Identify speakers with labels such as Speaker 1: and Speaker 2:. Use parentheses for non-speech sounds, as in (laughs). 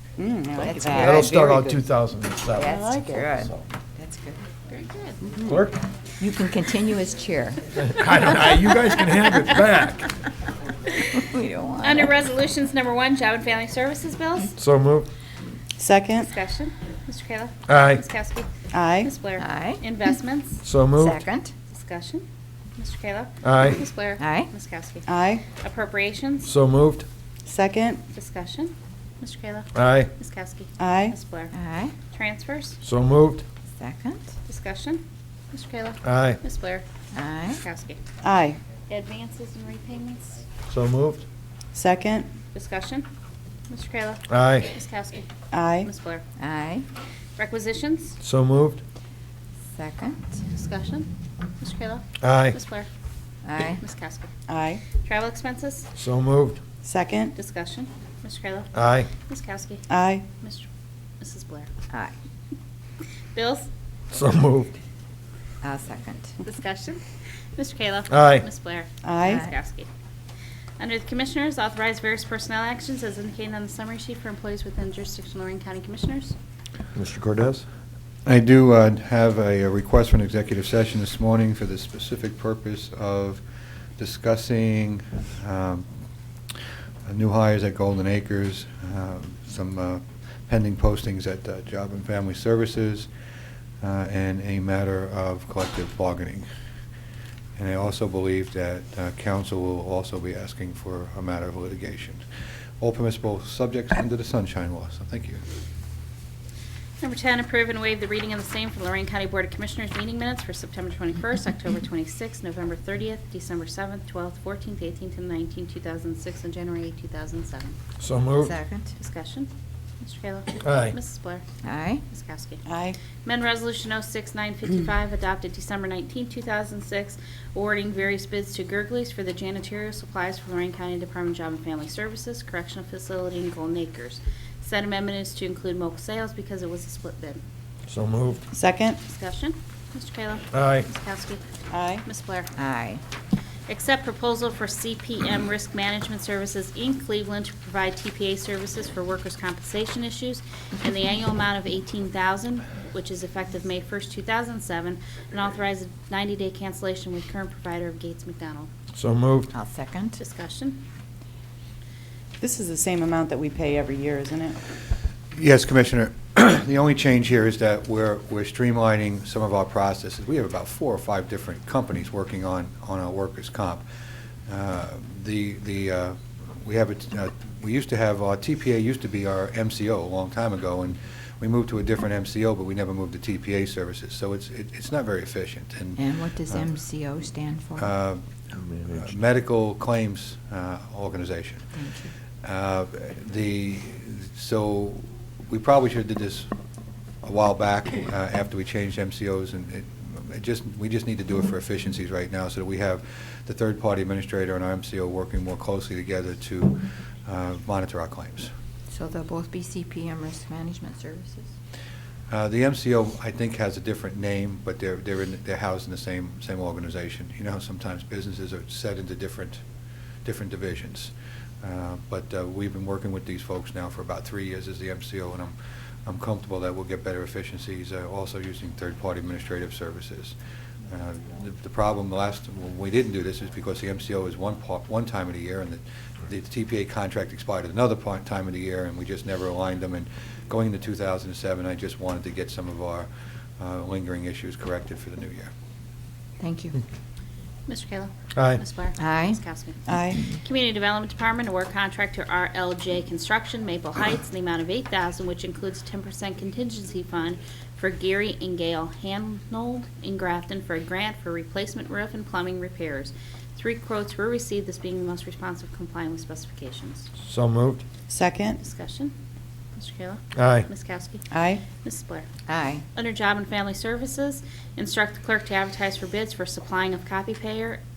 Speaker 1: Mm, I like
Speaker 2: All
Speaker 1: that.
Speaker 2: right,
Speaker 3: That'll start
Speaker 2: very
Speaker 3: out
Speaker 2: good.
Speaker 3: 2007.
Speaker 2: That's
Speaker 1: like it.
Speaker 2: good.
Speaker 3: So,
Speaker 2: That's good. Very good.
Speaker 3: Clerk?
Speaker 2: You can continue as chair.
Speaker 3: I don't know, you guys can have it back.
Speaker 2: We don't want
Speaker 4: Under
Speaker 2: it.
Speaker 4: Resolutions Number One, Job and Family
Speaker 1: (laughs)
Speaker 4: Services Bills,
Speaker 3: So moved.
Speaker 1: Second,
Speaker 4: discussion. Mr. Kayla.
Speaker 3: Aye.
Speaker 4: Ms. Kowski.
Speaker 1: aye.
Speaker 4: Ms. Blair.
Speaker 2: Aye.
Speaker 4: Investments,
Speaker 3: So moved.
Speaker 2: Second,
Speaker 4: discussion. Mr. Kayla.
Speaker 3: Aye.
Speaker 4: Ms. Blair.
Speaker 2: Aye.
Speaker 4: Ms. Kowski.
Speaker 1: Aye.
Speaker 4: Appropriations,
Speaker 3: So moved.
Speaker 1: Second,
Speaker 4: discussion. Mr. Kayla.
Speaker 3: Aye.
Speaker 4: Ms. Kowski.
Speaker 1: aye.
Speaker 4: Ms. Blair.
Speaker 2: aye.
Speaker 4: Transfers,
Speaker 3: So moved.
Speaker 2: Second,
Speaker 4: discussion. Mr. Kayla.
Speaker 3: Aye.
Speaker 4: Ms. Blair.
Speaker 2: aye.
Speaker 4: Ms. Kowski.
Speaker 1: Aye.
Speaker 4: Advances and repayments,
Speaker 3: So moved.
Speaker 1: Second,
Speaker 4: discussion. Mr. Kayla.
Speaker 3: Aye.
Speaker 4: Ms. Kowski.
Speaker 1: aye.
Speaker 4: Ms. Blair.
Speaker 2: Aye.
Speaker 4: Requisitions,
Speaker 3: So moved.
Speaker 2: Second,
Speaker 4: discussion. Mr. Kayla.
Speaker 3: Aye.
Speaker 4: Ms. Blair.
Speaker 2: aye.
Speaker 4: Ms. Kowski.
Speaker 1: Aye.
Speaker 4: Travel expenses,
Speaker 3: So moved.
Speaker 1: Second,
Speaker 4: discussion. Mr. Kayla.
Speaker 3: Aye.
Speaker 4: Ms. Kowski.
Speaker 1: aye.
Speaker 4: Mr. Mrs. Blair.
Speaker 2: Aye.
Speaker 4: (laughs) Bills,
Speaker 3: So moved.
Speaker 2: Uh, second,
Speaker 4: discussion. Mr. Kayla.
Speaker 3: Aye.
Speaker 4: Ms. Blair. Ms.
Speaker 1: Aye.
Speaker 4: Kowski. Under the Commissioners, authorize various personnel actions as indicated on the summary sheet for employees within jurisdiction of Lorraine County Commissioners.
Speaker 3: Mr. Cordez?
Speaker 5: I do uh, have a a request for an executive session this morning for the specific purpose of discussing um, uh, new hires at Golden Acres, um, some uh, pending postings at uh, Job and Family Services, uh, and a matter of collective bargaining. And I also believe that uh, council will also be asking for a matter of litigation. All permissible subjects under the sunshine law, so thank you.
Speaker 4: Number 10, approve and waive the reading of the same for Lorraine County Board of Commissioners meeting minutes for September 21st, October 26th, November 30th, December 7th, 12th, 14th, 18th, and 19th, 2006, and January 8th, 2007.
Speaker 3: So moved.
Speaker 2: second,
Speaker 4: Discussion. Mr. Kayla.
Speaker 3: Aye.
Speaker 4: Mrs. Blair.
Speaker 2: aye.
Speaker 4: Ms. Kowski.
Speaker 1: Aye.
Speaker 4: Amendment Resolution 06955, adopted December 19, 2006, awarding various bids to Gerglies for the janitorial supplies for Lorraine County Department of Job and Family Services Correctional Facility in Golden Acres. Said amendment is to include mobile sales because it was a split bid.
Speaker 3: So moved.
Speaker 1: Second,
Speaker 4: Discussion. Mr. Kayla.
Speaker 3: Aye.
Speaker 4: Ms. Kowski.
Speaker 1: aye.
Speaker 4: Ms. Blair.
Speaker 2: Aye.
Speaker 4: Accept proposal for CPM Risk Management Services, Inc., Cleveland, to provide TPA services for workers' compensation issues in the annual amount of $18,000, which is effective May 1st, 2007, and authorize a 90-day cancellation with current provider of Gates McDonald.
Speaker 3: So moved.
Speaker 2: I'll second,
Speaker 4: Discussion.
Speaker 1: This is the same amount that we pay every year, isn't it?
Speaker 5: Yes, Commissioner. (clears throat) The only change here is that we're we're streamlining some of our processes. We have about four or five different companies working on on our workers' comp. Uh, The, the uh, we have, a t- uh, we used to have, our TPA used to be our MCO a long time ago, and we moved to a different MCO, but we never moved to TPA services. So it's it- it's not very efficient. And
Speaker 2: and what does
Speaker 5: Uh,
Speaker 2: MCO stand for?
Speaker 5: uh, Medical Claims uh, Organization.
Speaker 2: Thank you.
Speaker 5: Uh, The, so, we probably should have did this a while back, uh, after we changed MCOs, and it- it just, we just need to do it for efficiencies right now, so that we have the third-party administrator and our MCO working more closely together to uh, monitor our claims.
Speaker 2: So they'll both be CPM Risk Management Services?
Speaker 5: Uh, The MCO, I think, has a different name, but they're, they're in, they're housed in the same, same organization. You know, how sometimes businesses are set into different, different divisions. Uh, But uh, we've been working with these folks now for about three years as the MCO, and I'm, I'm comfortable that we'll get better efficiencies, uh, also using third-party administrative services. Uh, the- The problem last, when we didn't do this is because the MCO is one part, one time of the year, and the, the TPA contract expired at another part, time of the year, and we just never aligned them, and going into 2007, I just wanted to get some of our uh, lingering issues corrected for the new year.
Speaker 2: Thank you.
Speaker 4: Mr. Kayla.
Speaker 3: Aye.
Speaker 4: Ms. Blair.
Speaker 2: Aye.
Speaker 4: Ms. Kowski.
Speaker 1: Aye.
Speaker 4: Community Development Department award contract to RLJ Construction Maple Heights in the amount of 8000 which includes 10% contingency fund for Gary and Gail Hanold in Grafton for a grant for replacement roof and plumbing repairs. Three quotes were received, this being the most responsive complying with specifications.
Speaker 3: So moved.
Speaker 1: Second,
Speaker 4: Discussion. Mr. Kayla.
Speaker 3: Aye.
Speaker 4: Ms. Kowski.
Speaker 1: aye.
Speaker 4: Mrs. Blair.
Speaker 2: Aye.
Speaker 4: Under Job and Family Services, instruct the clerk to advertise for bids for supplying of copy payer,